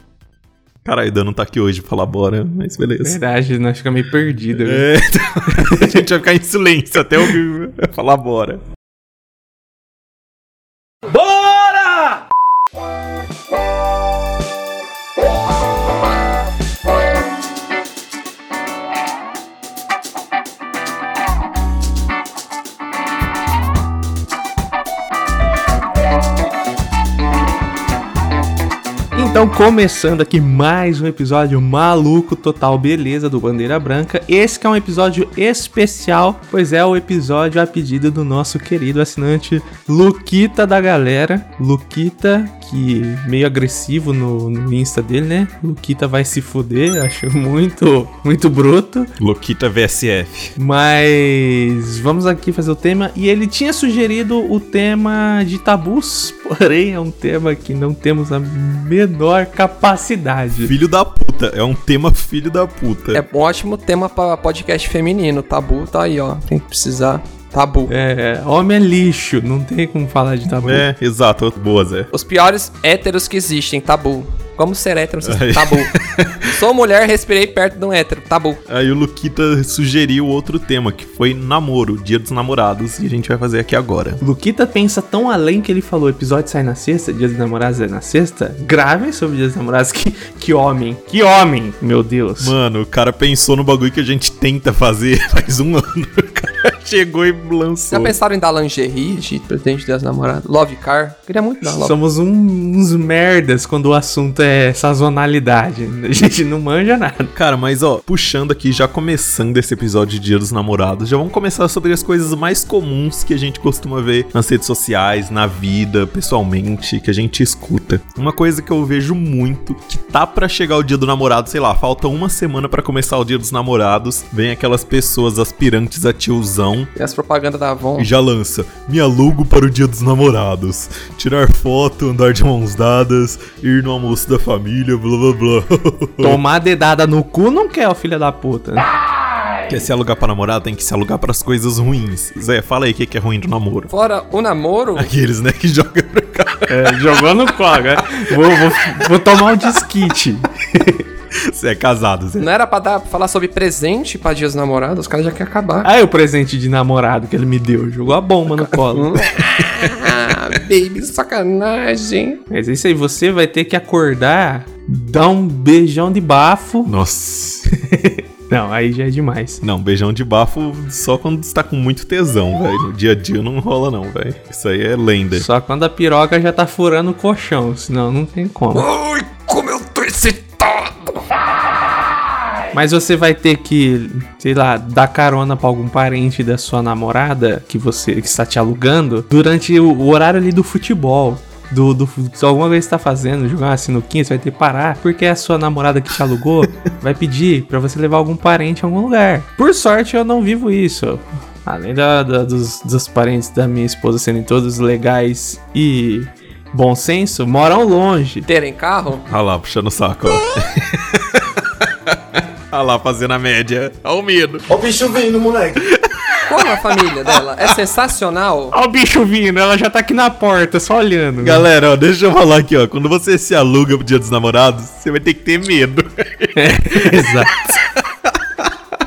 Caralho, Dan não tá aqui hoje pra falar bora, mas beleza. Verdade, nós ficamos meio perdidos. É, então, a gente vai ficar em silêncio até ouvir falar bora. Então, começando aqui mais um episódio maluco, total beleza do Bandeira Branca. Esse que é um episódio especial, pois é o episódio a pedido do nosso querido assinante Luquita da galera. Luquita, que meio agressivo no, no Insta dele, né? Luquita vai se fuder, acho muito, muito bruto. Loquita VSF. Mas vamos aqui fazer o tema. E ele tinha sugerido o tema de tabus, porém é um tema que não temos a menor capacidade. Filho da puta. É um tema filho da puta. É um ótimo tema pra podcast feminino. Tabu tá aí, ó. Tem que precisar. Tabu. É, homem é lixo, não tem como falar de tabu. É, exato. Boa, Zé. Os piores héteros que existem, tabu. Como ser hétero? sem ser Tabu. Sou mulher, respirei perto de um hétero. Tabu. Aí o Luquita sugeriu outro tema, que foi namoro, dia dos namorados, e a gente vai fazer aqui agora. Luquita pensa tão além que ele falou: o episódio sai na sexta, Dia dos Namorados é na sexta. Gravem sobre Dia dos Namorados, que, que homem, que homem, meu Deus. Mano, o cara pensou no bagulho que a gente tenta fazer faz um ano. O cara chegou e Já lançou. pensaram em dar lingerie de pretende das namoradas? Love car? Queria muito dar love Somos um- uns merdas quando o assunto é sazonalidade. A gente não manja nada. Cara, mas ó, puxando aqui, já começando esse episódio de Dia dos Namorados, já vamos começar sobre as coisas mais comuns que a gente costuma ver nas redes sociais, na vida, pessoalmente, que a gente escuta. Uma coisa que eu vejo muito, que tá pra chegar o Dia do Namorado, sei lá, falta uma semana pra começar o Dia dos Namorados, vem aquelas pessoas aspirantes a tiozão Tem as propagandas da Avon. e já lança: Me alugo para o dia dos namorados. Tirar foto, andar de mãos dadas, ir no almoço da família, blá blá blá. Tomar dedada no cu não quer, o filho da puta. Quer se alugar pra namorar, tem que se alugar pras coisas ruins. Zé, fala aí o que, que é ruim do namoro. Fora o namoro, Aqueles, né, que joga pra cá. É, jogou no cu agora. Vou, vou- vou tomar um desquite. Você é casado, Zé. não era pra dar, pra falar sobre presente pra dias namorados, os caras já querem acabar. Aí o presente de namorado que ele me deu, jogou a bomba no colo. Ah, baby, sacanagem. Mas é isso aí, você vai ter que acordar, dar um beijão de bafo. Nossa. Não, aí já é demais. Não, beijão de bafo só quando você tá com muito tesão, velho. No dia a dia não rola, não, velho. Isso aí é lenda. Só quando a piroca já tá furando o colchão, senão não tem como. Ai, como eu tô excitado. Mas você vai ter que, sei lá, dar carona pra algum parente da sua namorada que você que está te alugando durante o, o horário ali do futebol. Do, do, se alguma vez você tá fazendo, jogar uma sinuquinha, você vai ter que parar, porque a sua namorada que te alugou vai pedir pra você levar algum parente a algum lugar. Por sorte, eu não vivo isso. Além da- da- dos, dos parentes da minha esposa serem todos legais e bom senso, moram longe. Terem carro? Olha lá, puxando o saco. ó. Olha lá, fazendo a média. Olha o medo. Ó o bicho vindo, moleque. Como a família dela é sensacional, Ó o bicho vindo, ela já tá aqui na porta, só olhando. Galera, ó, deixa eu falar aqui, ó. Quando você se aluga pro dia dos namorados, você vai ter que ter medo. Exato.